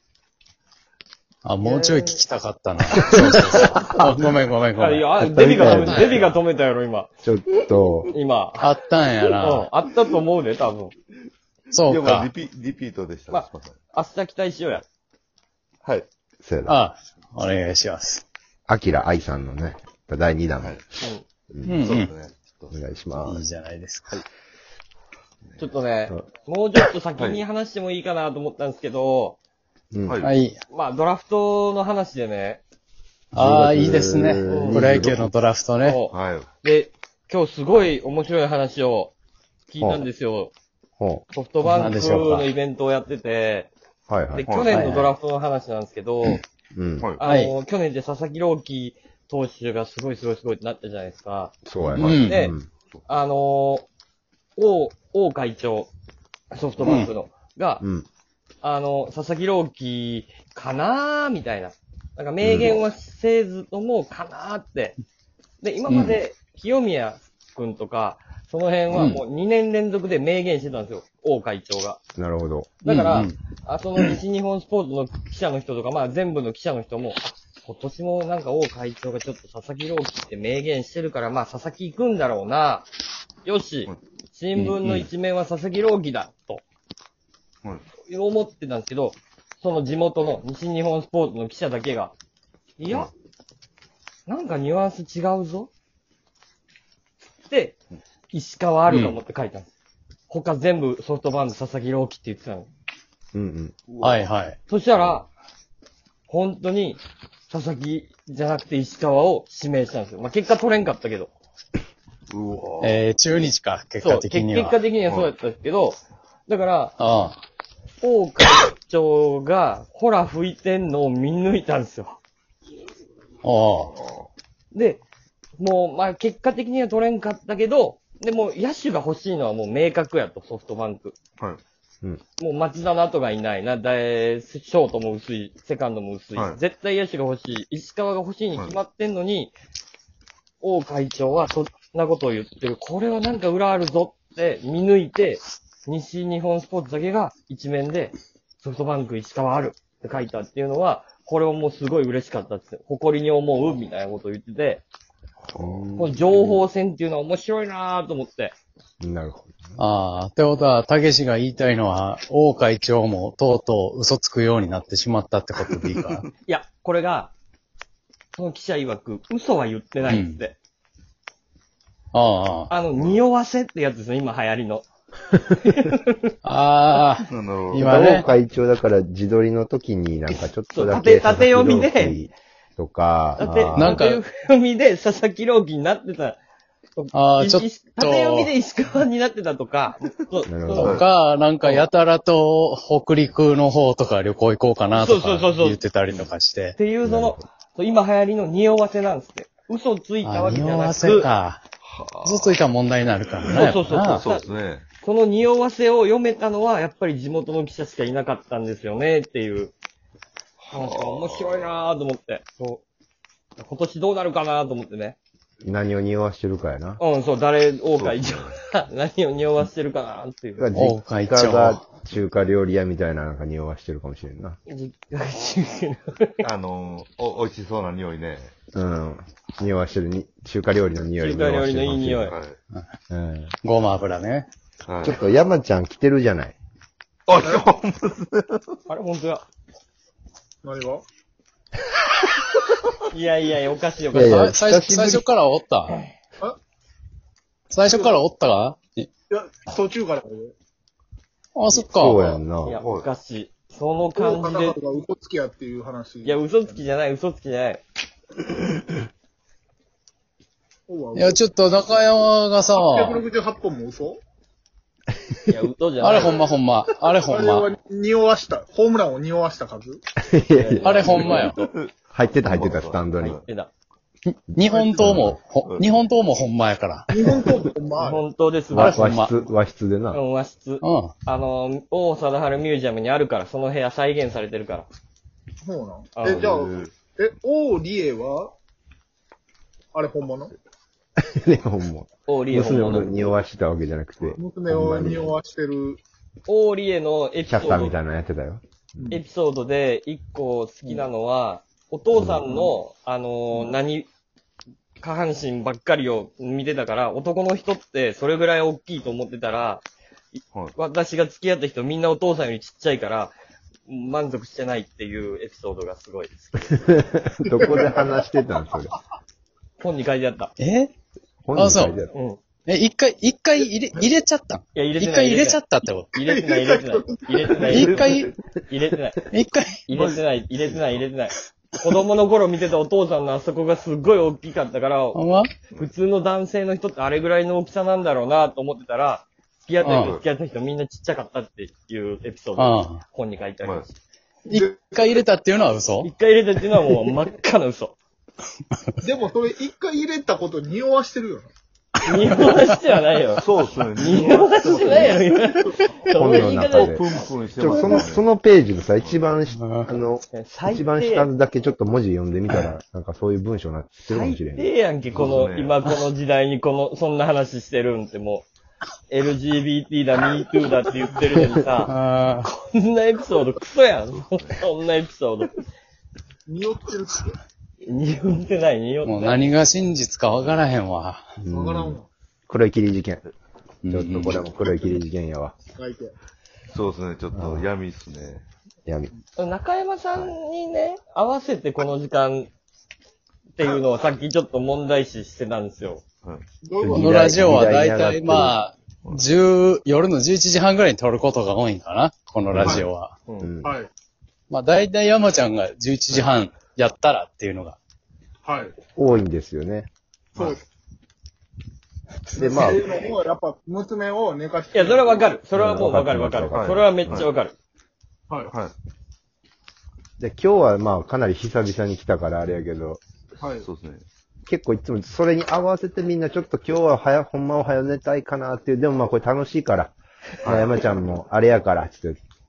あ、もうちょい聞きたかったな。そうそうそうあごめんごめんごあ、めいん。や、あデビが止めた、デビが止めたやろ、今。ちょっと、今。あったんやうん、な。あったと思うで、多分。そうまあリか。ピ、リピートでした。まあすいません明日期待しようや。はい。せやな。あ、お願いします。アキラ愛さんのね、第2弾、はいうんそううですん。ね。ちょっお願いしまいいす。じゃないですか。ちょっとね、もうちょっと先に話してもいいかなと思ったんですけど、うんはいはい。まあ、ドラフトの話でね、ああ、いいですね。うんプロ野球のドラフトね。とそはい。うで、今日すごい面白い話を聞いたんですよ。ほソフトバなンんクでしょうかのイベントをやってて、うはいはで、い。去年のドラフトの話なんですけど、うん。はい。あの、去年で佐々木朗希投手がすごいすごいすごいってなったじゃないですか。そうやうな。んでうんあの、王、王会長、ソフトバンクの、が、うん。あの、佐々木朗希かなーみたいな。なんか明言はせずともかなーって。で、今まで清宮くんとか、その辺はもう2年連続で明言してたんですよ。王会長が。なるほど。だから、うんうんあその西日本スポーツの記者の人とか、まあ全部の記者の人も、あ今年もなんか王会長がちょっと佐々木朗希って明言してるから、まあ佐々木行くんだろうな。よし、新聞の一面は佐々木朗希だ、とはい。思ってたんですけど、その地元の西日本スポーツの記者だけが、いや、なんかニュアンス違うぞ。で、石川あると思って書いたんです。他全部ソフトバンク佐々木朗希って言ってたの。うんはいはい。そしたら、本当に、佐々木じゃなくて石川を指名したんですよ。まあ、結果取れんかったけど。うわーえー、中日か、結そ果う、的けに結は。果的にはそうやったけど、だから、あ大会長が、ほら吹いてんのを見抜いたんですよ。あ、あで、もう、まあ、結果的には取れんかったけど、でも、野手が欲しいのはもう明確やと、ソフトバンク。はい。もう松田の後がいないな。だえショートも薄い、セカンドも薄い。はい絶対野手が欲しい。石川が欲しいに決まってんのに、王会長はそんなことを言ってる。これはなんか裏あるぞって見抜いて、西日本スポーツだけが一面で、ソフトバンク石川あるって書いたっていうのは、これをもうすごい嬉しかったです。誇りに思うみたいなことを言ってて、うん。この情報戦っていうのは面白いなぁと思って。なるほあ、ああ。ってことは、たけしが言いたいのは、王会長もとうとう嘘つくようになってしまったってことでいいか。いや、これが、その記者曰く、嘘は言ってないっつって。ああ、ああの、匂わせってやつですね、今流行りの。ああなあ、るほど。今ど。ね同会長だから自撮りの時になんかちょっとだそけう縦縦読みで佐々木朗希とか、だって、あーなんか縦読みで佐々木朗希になってた。ああ、いちょっと。い縦読みで石川になってたと か、そうなるほとどか、なんかやたらと北陸の方とか旅行行こうかなとそうかそうそうそう言ってたりとかし。ってていうその、そう今流行りの匂わせなんですって。嘘ついたあわけじゃ匂なわく、せか。嘘ついたら問題になるからな。そうそうそうやっぱなそうですね。その匂わせを読めたのは、やっぱり地元の記者しかいなかったんですよね、っていう話が面白いなぁと思って。そう今年どうなるかなと思ってね。何を匂わしてるかやな。うん、そう、誰、王会長が何を匂わしてるかなっていう。王会長実家が中華料理屋みたいななんか匂わしてるかもしれんな。実家中継の あのー、お、美味しそうな匂いね。うん。匂わしてるに、中華料理の匂い中華料理のいい匂匂わい。はい。してるかもしれんうん。ごま油ね。はいちょっと山ちゃん来てるじゃない。あ、そうあれ、本当だ。何がいやいやいや、おかしいおいかしやい。。いや、あ久最しぶり最初からおった最初からおったかいいや、途中からだよ。あ、そっか。そうやんないや、おかしい。その感じで方。が嘘つきやっていう話。いや、嘘つきじゃない、嘘つきじゃない。そういはや、ちょっと中山がさ、 868本も嘘いや、嘘じゃなあい。れほんまほんま。あれほあんれま。は匂わした、ホームランを匂わした数あれほんまよ。入ってた入ってた、スタンドに。言ってた。日本刀も、ほ日本刀もほんまやから。日本刀ってほんまあれ本当です、あれ和和室。ほんま室、和室でな。うん、和室。うん。あの、王貞治ミュージアムにあるから、その部屋再現されてるから。そうあなん。え、じゃあう、んえ、王理恵はあれほんまのレオンも。オーリエ娘のを、匂わしてたわけじゃなくて、娘を匂わしてる。オーリエのエピシソャッターーみドたいなのやってたよ。エピソードで一個好きなのは、お父さんの、あのー何、下半身ばっかりを見てたから、男の人ってそれぐらい大きいと思ってたら、はい私が付き合った人みんなお父さんよりちっちゃいから、満足してないっていうエピソードがすごい好き。どこで話してたんそれ。本に書いてあった。え本に書いてある。うん。いえ、一回、一回入れ、入れちゃったんや、入れて一ない。回入れちゃっったってこた。入れてない、入れてない。入れてなとい。一回、入れてない。一回、入れてない、入れてない、入れてない。子供の頃見てたお父さんのあそこがすっごい大きかったから、ほんま普通の男性の人ってあれぐらいの大きさなんだろうなと思ってたら、付き合ったう人、ん付き合った人みんなちっちゃかったっていうエピソードがああ。本に書いてあります。一回入れたっていうのは嘘一回入れたっていうのはもう真っ赤な嘘。でもそれ一回入れたこと匂わしてるよな。見逃してはないよ。そうっすね。見逃してないよ、今。その言い方本の中でプンプンしてちまょ、すそねの、そのページのさ、一番し、あの、最低一番下だけちょっと文字読んでみたら、なんかそういう文章になってるかもしれん。ええやんけ、こそうでの、すね今この時代にこの、そんな話してるんってもう、LGBT だ、MeToo だって言ってるのにさ、ああ。こんなエピソードクソやん。そんなエピソード。匂ってるっ匂ってない、匂ってもうない。何が真実かわからへんわ。て。わからんわ。黒い霧事件。うんちょっとこれも黒い霧事件やわ。相手。そうですね、ちょっと闇っすね。闇。中山さんにね、合わせてこの時間っていうのをさっきちょっと問題視してたんですよ。はいどういうここのラジオはだいたいまあ、10夜の11時半ぐらいに撮ることが多いんかなこのラジオは。う。うんんと。はい。まあ、だいたい山ちゃんが11時半やったらっていうのが。はい。多いんですよね。そうです。で、まあ、娘をやっぱ娘を寝かしいて。や、それはわかる。それはもうわかるわかる。はいそれはめっちゃわかる。はい。はで今日はまあかなり久々に来たからあれやけど、はいい。。そうですね。結構いつもそれに合わせてみんなちょっと今日は早、ほんまは早寝たいかなっていう、でもまあこれ楽しいから、まあ山ちゃんもあれやから、ちょっと。